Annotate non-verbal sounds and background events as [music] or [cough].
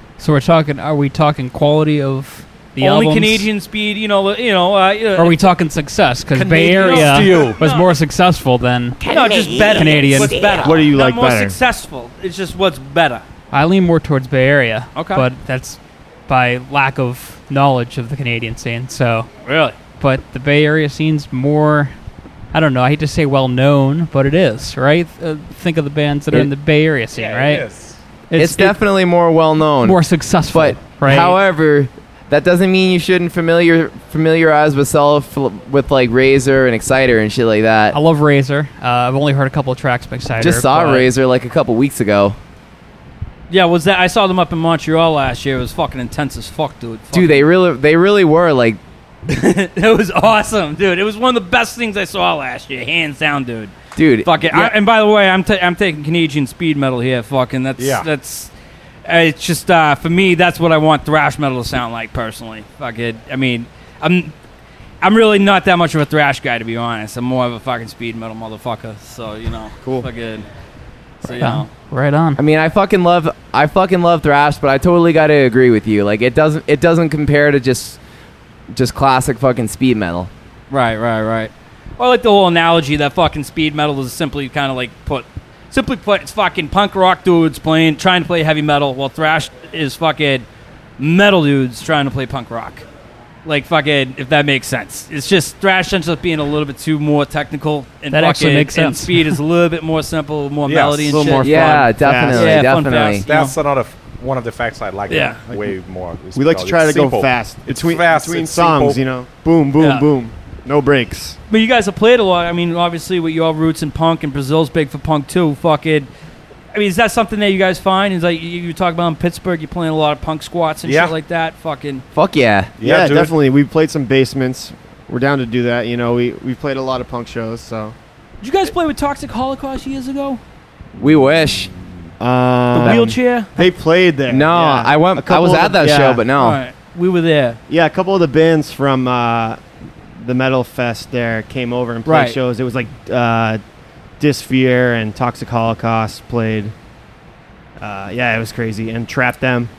So we're talking. Are we talking quality of the Only albums? Canadian speed, you know, you know. Uh, you know, Are we talking success? Because Bay Canadian Area steel. was No. more successful than. no, just better. Canadian. What's better? What do you Not like more better? successful. It's just what's better. I lean more towards Bay Area. Okay. But that's by lack of knowledge of the Canadian scene. So, Really? but the Bay Area scene's more. I don't know. I hate to say well known, but it is right. Uh, think of the bands that are in the Bay Area scene, right? it's, definitely more well known. more successful, But right? however, that doesn't mean you shouldn't familiar familiarize yourself with like Razor and Exciter and shit like that. I love Razor. Uh, I've only heard a couple of tracks by Cider. Just saw but- Razor like a couple weeks ago. Yeah, was that? I saw them up in Montreal last year. It was fucking intense as fuck, dude. Fuck. Dude, they really they really were like [laughs] it was awesome, dude. It was one of the best things I saw last year, hands down, dude. dude. Fuck it. I, yeah. and by the way, I'm ta- I'm taking Canadian speed metal here. Fucking that's Yeah. that's. uh, It's just uh, for me. That's what I want thrash metal to sound like personally. Fuck it. I mean, I'm I'm really not that much of a thrash guy to be honest. I'm more of a fucking speed metal motherfucker. So you know, Cool. Fuck it. So you Yeah, know, right on. I mean, I fucking love I fucking love thrash, but I totally got to agree with you. Like it doesn't it doesn't compare to just just classic fucking speed metal. right, right, right. Well, I like the whole analogy that fucking speed metal is simply kind of like put. Simply put, it's fucking punk rock dudes playing, trying to play heavy metal, while thrash is fucking metal dudes trying to play punk rock. Like fucking, if that makes sense. It's just thrash ends up being a little bit too more technical, and That actually fucking- makes And sense. speed is a little bit more simple, more Yes. melody and A little shit. more Yeah, fun, definitely, fast. Yeah, fun, definitely. fast. That's another f- one of the facts I like Yeah. way more. It's We like to because try to it's simple. go fast. It's between, fast. between it's songs, simple. you know. Boom, boom, Yeah. boom. No breaks. But you guys have played a lot. I mean, obviously, with your roots in punk, and Brazil's big for punk too. Fucking, I mean, is that something that you guys find? Is like you, you talk about in Pittsburgh, you're playing a lot of punk squats and Yeah. shit like that. Fucking, Fuck yeah. Yeah, dude. definitely. We played some basements. We're down to do that. You know, we we played a lot of punk shows. So did you guys play with Toxic Holocaust years ago? We wish. The um, wheelchair. They played there. No, yeah. I A went I couple was of at the- that yeah. show, but no. All right. we were there. Yeah, a couple of the bands from uh, the Metal Fest there came over and played Right. shows. It was like uh, Disfear and Toxic Holocaust played. Uh, yeah, it was crazy. And Trap Them.